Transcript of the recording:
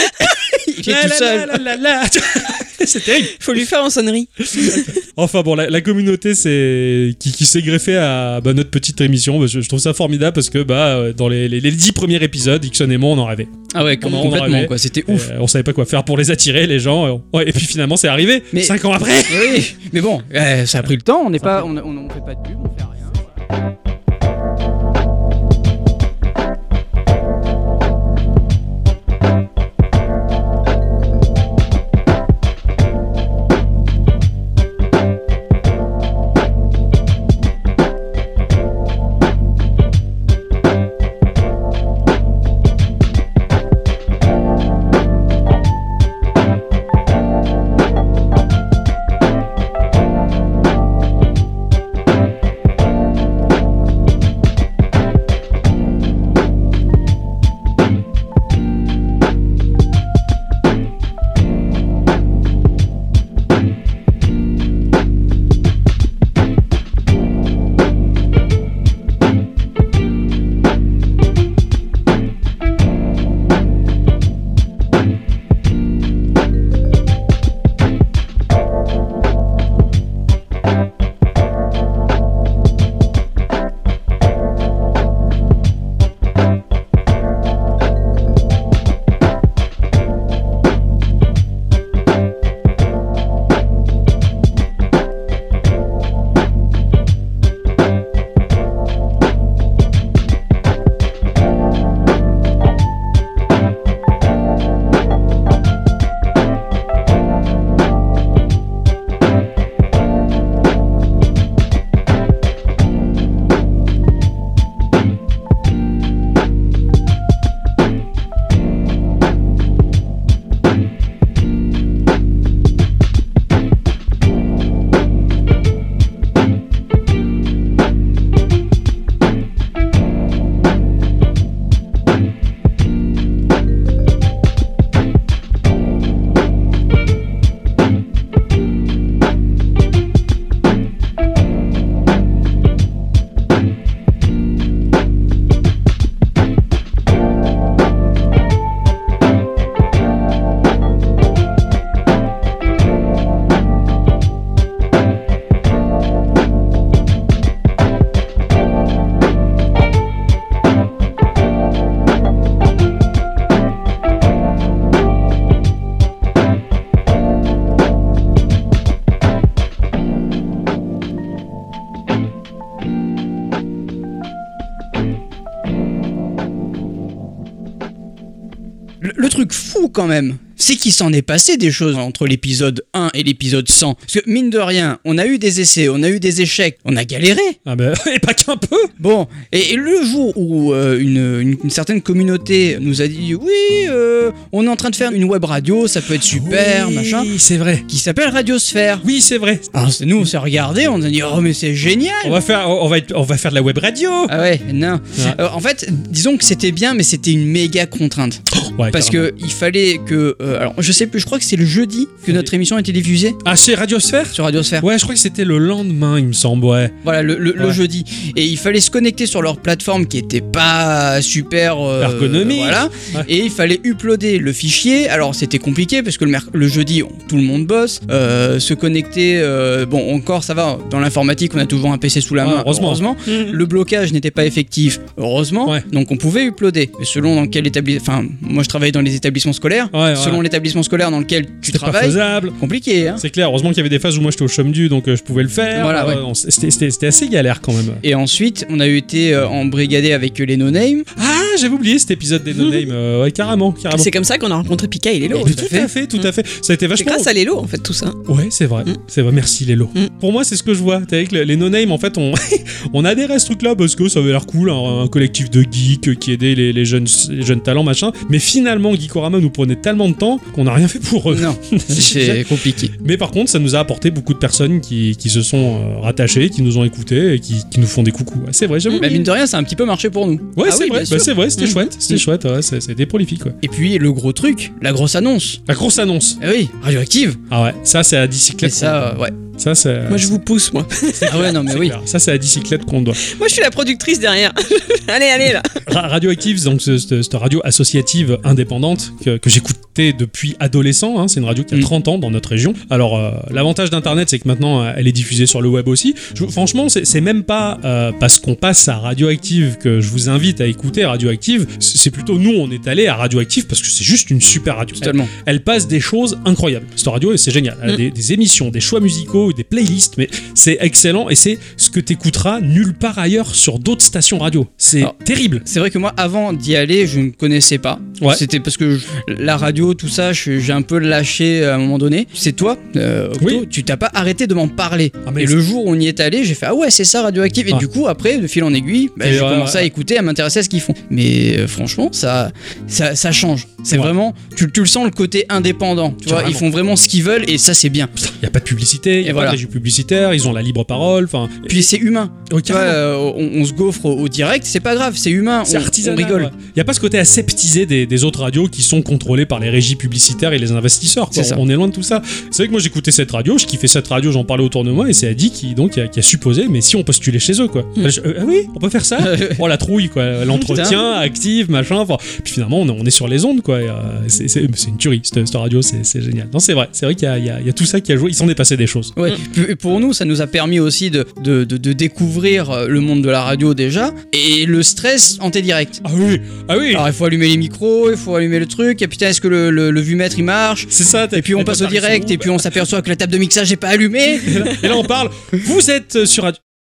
Il est la, tout la, seul. la, la, la, la. c'est terrible. Faut lui faire en sonnerie. Enfin bon, la, la communauté c'est qui, qui s'est greffée à bah, notre petite émission. parce que Je, trouve ça formidable parce que bah euh, dans les, les, les dix premiers épisodes, Ixon et moi on en rêvait. Ah ouais, com- On en complètement, rêvait. quoi. C'était ouf. Et, euh, on savait pas quoi faire pour les attirer les gens. euh, ouais, et puis finalement c'est arrivé. Mais- Cinq ans après. Oui, mais bon, euh, ça a pris le temps. On n'est pas, on, on, on fait pas de pub, on fait rien. quand même. C'est qu'il s'en est passé des choses entre l'épisode 1 et l'épisode 100. Parce que mine de rien, on a eu des essais, on a eu des échecs, on a galéré. Ah ben, et pas qu'un peu Bon, et, et le jour où euh, une, une- une certaine communauté nous a dit oui, euh, on est en train de faire une web radio, ça peut être super, machin, Oui, c'est vrai. qui s'appelle Radiosphère. Oui, c'est vrai. Alors c'est- nous, on s'est regardé, on a dit oh mais c'est On génial. va faire, on va, être- on va faire de la web radio. Ah ouais, non. Euh, en fait, disons que c'était bien, mais c'était une méga contrainte. Ouais, Parce carrément. que il fallait que. euh, alors, je sais plus, je crois que c'est le jeudi que notre émission a été diffusée ah, c'est Radiosphère. sur Radiosphère. Ouais, je crois que c'était le lendemain, il me semble. Ouais. Voilà, le, le- le Ouais. jeudi. Et il fallait se connecter sur leur plateforme qui était pas super. euh, Ergonomique. Voilà. Ouais. Et il fallait uploader le fichier. Alors, c'était compliqué parce que le, merc- le jeudi, on- tout le monde bosse. Euh, se connecter. euh, bon, encore, ça va. Dans l'informatique, on a toujours un PC sous la Ouais, main. heureusement. Hum. Le blocage n'était pas effectif, heureusement, Ouais. donc on pouvait uploader. Mais selon dans quel établissement. Enfin, moi je travaillais dans les établissements scolaires. Ouais, ouais. Selon l'établissement scolaire dans lequel tu C'était pas travailles, faisable. compliqué. Hein C'est clair, heureusement qu'il y avait des phases où moi j'étais au chômage, donc euh, je pouvais le faire. Voilà, ouais. Euh, on- c'était- C'était c'était assez galère quand même. et ensuite, on a eu été euh, embrigadé avec les No Name. Ah, j'avais oublié cet épisode des No Name. Euh, ouais, carrément, carrément. Mm-hmm. C'est comme ça qu'on a rencontré Pika et Lelo. Et en Tout, fait. Mm. tout à à fait, tout à fait. Ça a été C'est vachement. grâce à Lelo, en fait, tout ça. Ouais, c'est vrai, Mm. c'est vrai. Merci Lélo. Mm. Pour moi, c'est ce que je vois. T'es avec le- les no-name, en fait, on, on adhérait à ce truc-là parce que ça avait l'air cool, un, un collectif de geeks qui aidait les, les jeunes, les jeunes talents, machin. Mais finalement, Geekorama nous prenait tellement de temps qu'on n'a rien fait pour eux. Non, c'est compliqué. Mais par contre, ça nous a apporté beaucoup de personnes qui, qui se sont euh, rattachées, qui nous ont écoutés et qui, qui nous font des coucous. Ouais, c'est vrai, j'avoue. Mais Bah, mine de rien, ça a un petit peu marché pour nous. Ouais, Ah c'est oui, vrai, bien Bah, sûr. c'est vrai, c'était Mm. chouette, c'était Mm. chouette, ouais, c'est- c'était prolifique, ouais. Et puis le gros truc, la grosse annonce. La grosse annonce. Eh oui, radioactive. Ah ouais, ça, c'est à Et bicyclette. ça, euh, ouais. Ça, c'est. Moi, je vous pousse, moi. Ah ouais, non, mais c'est oui. clair. Ça, c'est à bicyclette qu'on doit. Moi, je suis la productrice derrière. allez, allez, là. Ra- Radioactive, donc ce- ce- cette radio associative indépendante que, que j'écoutais depuis adolescent, hein, c'est une radio qui a Mm. 30 ans dans notre région. Alors euh, l'avantage d'Internet, c'est que maintenant euh, elle est diffusée sur le web aussi. Je- franchement, c'est c'est même pas euh, parce qu'on passe à Radioactive que je vous invite à écouter Radioactive. C'est c'est plutôt nous, on est allé à Radioactive parce que c'est juste une super radio. Elle, Totalement. elle passe des choses incroyables. Cette radio, et c'est génial. Elle a Mm. des, des émissions, des choix musicaux, des playlists, mais c'est excellent et c'est ce que t'écouteras nulle part ailleurs sur d'autres stations radio. C'est Alors, terrible. C'est vrai que moi, avant d'y aller, je ne connaissais pas. Ouais. C'était parce que je- la radio, tout ça, je- j'ai un peu lâché euh, à un moment donné. C'est toi, euh, Octo, Oui. tu t'as pas arrêté de m'en parler. Ah, mais et le jour où on y est allé, j'ai fait Ah ouais, c'est ça, radioactive. Et Ah. du coup, après, de fil en aiguille, bah, Et j'ai ouais, commencé ouais. à écouter, à m'intéresser à ce qu'ils font. Mais euh, franchement, ça, ça, ça change. C'est Ouais. vraiment, tu, tu le sens le côté indépendant. Tu vois, Carrément. ils font vraiment ce qu'ils veulent et ça, c'est bien. Il n'y a pas de publicité, il n'y Et a voilà. pas de régie publicitaire, ils ont la libre parole. Enfin, Puis c'est humain. ouais, Tu vois, Oh, carrément, euh, on, on se gaufre au, au direct, c'est pas grave, c'est humain. c'est on- on, artisanal. rigole. Il n'y a pas ce côté aseptisé des, des autres radios qui sont contrôlées par les régies publicitaires et les investisseurs. quoi. C'est ça. On est loin de tout ça. C'est vrai que moi j'écoutais cette radio, je kiffais cette radio, j'en parlais autour de moi et c'est Adi qui, donc, qui, a, qui a supposé, mais si on postulait chez eux quoi. Hmm. Mm. Je- euh, ah oui, on peut faire ça Oh la trouille quoi, l'entretien, active, machin. enfin, Puis finalement on est, on est sur les ondes quoi. et, euh, c'est c'est- c'est une tuerie cette, cette radio, c'est c'est génial. Non, c'est vrai, c'est vrai qu'il y, a- il y a il y a tout ça qui a joué, ils s'en est passé des choses. Ouais, p- pour nous, ça nous a permis aussi de, de, de- de découvrir euh, le monde de la radio déjà et le stress en direct. Ah oui, ah oui, Alors, il faut allumer les micros, il faut allumer le truc, et putain, est-ce que le, le, le vue-mètre il marche c'est ça. t'as- Et puis on t'as passe pas au de son, direct, et bah. puis on s'aperçoit que la table de mixage n'est pas allumée. Et là, et là, on parle. Vous êtes euh, sur radio.